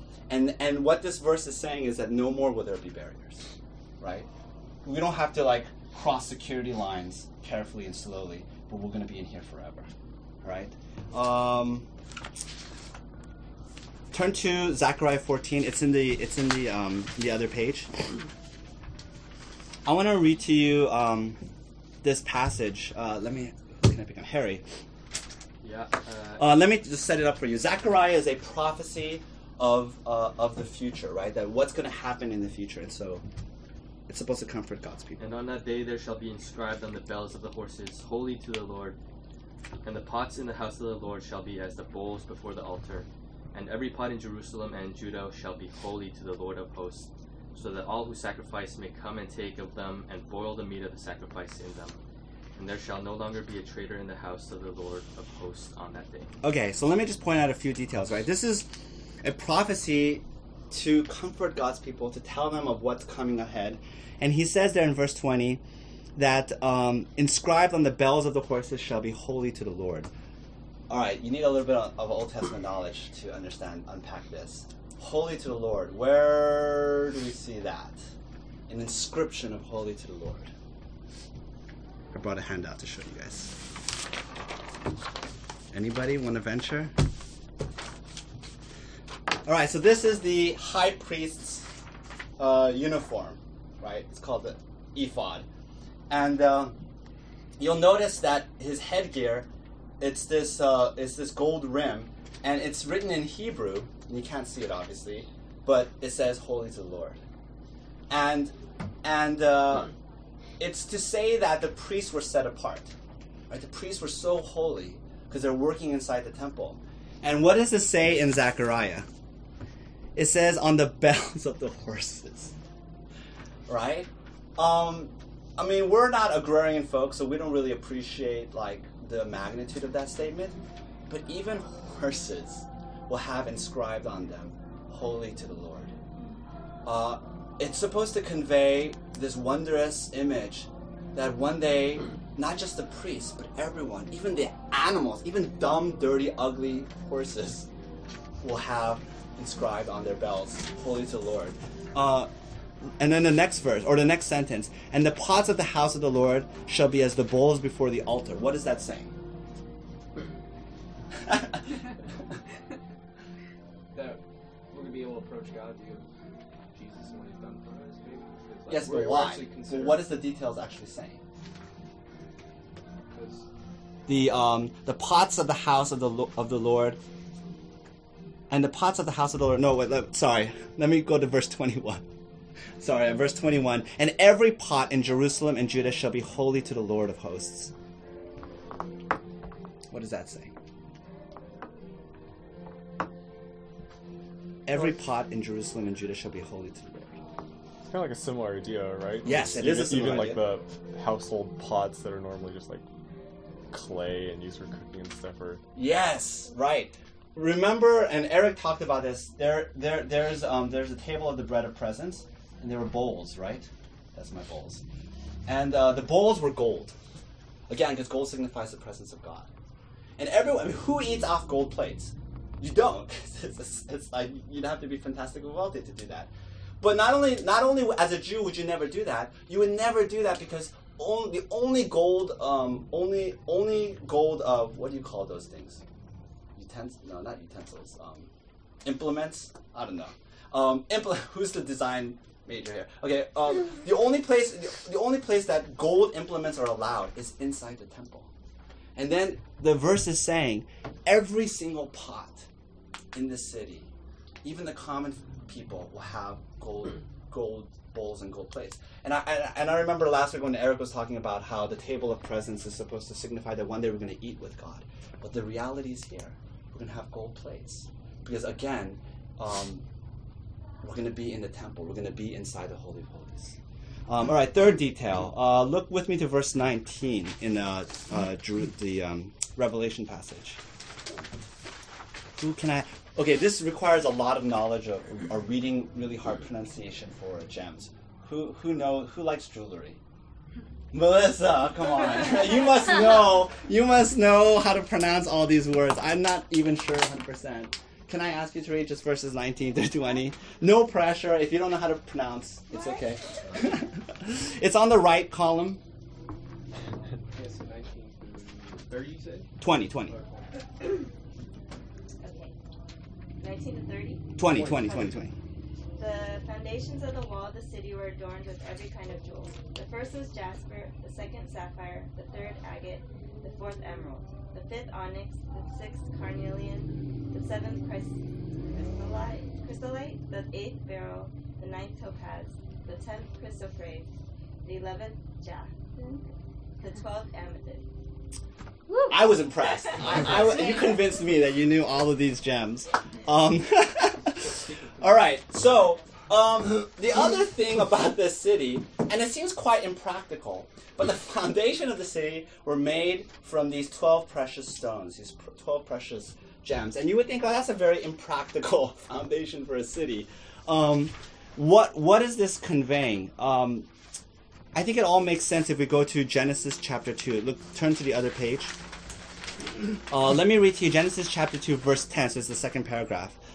And, and what this verse is saying is that no more will there be barriers, right? We don't have to like cross security lines carefully and slowly, but we're going to be in here forever, right? Um, turn to Zechariah 14. It's in the it's in the um, the other page. I want to read to you um, this passage. Uh, let me. Who can I pick on? Harry. Yeah. Uh, let me just set it up for you. Zechariah is a prophecy of uh, of the future, right? That what's going to happen in the future, and so it's supposed to comfort God's people. And on that day there shall be inscribed on the bells of the horses, Holy to the Lord. And the pots in the house of the Lord shall be as the bowls before the altar. And every pot in Jerusalem and Judah shall be holy to the Lord of hosts, so that all who sacrifice may come and take of them and boil the meat of the sacrifice in them. And there shall no longer be a trader in the house of the Lord of hosts on that day. Okay, so let me just point out a few details, right? This is a prophecy to comfort God's people, to tell them of what's coming ahead. And he says there in verse 20 that um, inscribed on the bells of the horses shall be holy to the Lord. All right, you need a little bit of, of Old Testament knowledge to understand, unpack this. Holy to the Lord. Where do we see that? An inscription of holy to the Lord. I brought a handout to show you guys. Anybody want to venture? All right, so this is the high priest's uh, uniform, right? It's called the ephod, and uh, you'll notice that his headgear, it's this uh, it's this gold rim, and it's written in Hebrew. And you can't see it obviously, but it says "Holy to the Lord," and and uh, it's to say that the priests were set apart. Right, the priests were so holy because they're working inside the temple. And what does it say in Zechariah? It says on the bells of the horses. Right? Um, I mean, we're not agrarian folks, so we don't really appreciate like the magnitude of that statement. But even horses will have inscribed on them, "Holy to the Lord." Uh, it's supposed to convey this wondrous image that one day, not just the priests, but everyone, even the animals, even dumb, dirty, ugly horses, will have inscribed on their bells, "Holy to the Lord." Uh, and then the next verse, or the next sentence, and the pots of the house of the Lord shall be as the bowls before the altar. What is that saying? That we're gonna be able to approach God via Jesus and what He's done for us, maybe. 'Cause, like, yes, but why? actually But what is the details actually saying? the um, the pots of the house of the of the Lord, and the pots of the house of the Lord. No, wait, let, sorry. Let me go to verse twenty one. Sorry, uh, verse twenty one. And every pot in Jerusalem and Judah shall be holy to the Lord of hosts. What does that say? Every pot in Jerusalem and Judah shall be holy to the Lord. It's kind of like a similar idea, right? Yes, it even, is Even idea. like the household pots that are normally just like clay and used for cooking and stuff are Yes, right. Remember, and Eric talked about this. There, there, there's, um, there's a table of the bread of presence, and there were bowls, right? That's my bowls, and uh, the bowls were gold. Again, because gold signifies the presence of God. And everyone, I mean, who eats off gold plates? You don't. It's, it's, it's like you'd have to be fantastically wealthy to do that. But not only, not only as a Jew would you never do that. You would never do that because only, the only gold, um, only, only gold of what do you call those things? No not utensils um, implements? I don't know. Um, impl- who's the design major here? Okay um, the only place the, the only place that gold implements are allowed is inside the temple. And then the verse is saying every single pot in the city even the common people will have gold gold bowls and gold plates. And I, and, and I remember last week when Eric was talking about how the table of presence is supposed to signify that one day we're going to eat with God. But the reality is here we're going to have gold plates. Because again um, we're going to be in the temple. We're going to be inside the holy of holies. Um, all right third detail. Uh, look with me to verse 19 in uh, uh, the um, revelation passage. Who can i okay this requires a lot of knowledge of, of reading really hard pronunciation for gems. Who who know who likes jewelry Melissa, come on. you must know. You must know how to pronounce all these words. I'm not even sure 100%. Can I ask you to read just verses 19 to 20? No pressure. If you don't know how to pronounce, it's okay. it's on the right column. yes, 19 through 30, you said? 20, 20. Okay. 19 to 30. 20, 20, 20, 20. The foundations of the wall of the city were adorned with every kind of jewel. The first was jasper, the second sapphire, the third agate, the fourth emerald, the fifth onyx, the sixth carnelian, the seventh chris- chrysolite, chrysolite, the eighth beryl, the ninth topaz, the tenth chrysoprase, the eleventh jacinth, the twelfth amethyst. I was impressed. I, I- you convinced me that you knew all of these gems. Um, all right, so um, the other thing about this city, and it seems quite impractical, but the foundation of the city were made from these 12 precious stones, these pr- 12 precious gems. And you would think, oh, that's a very impractical foundation for a city. Um, what, what is this conveying? Um, I think it all makes sense if we go to Genesis chapter 2. Look, turn to the other page. Uh, let me read to you Genesis chapter 2, verse 10. So it's the second paragraph.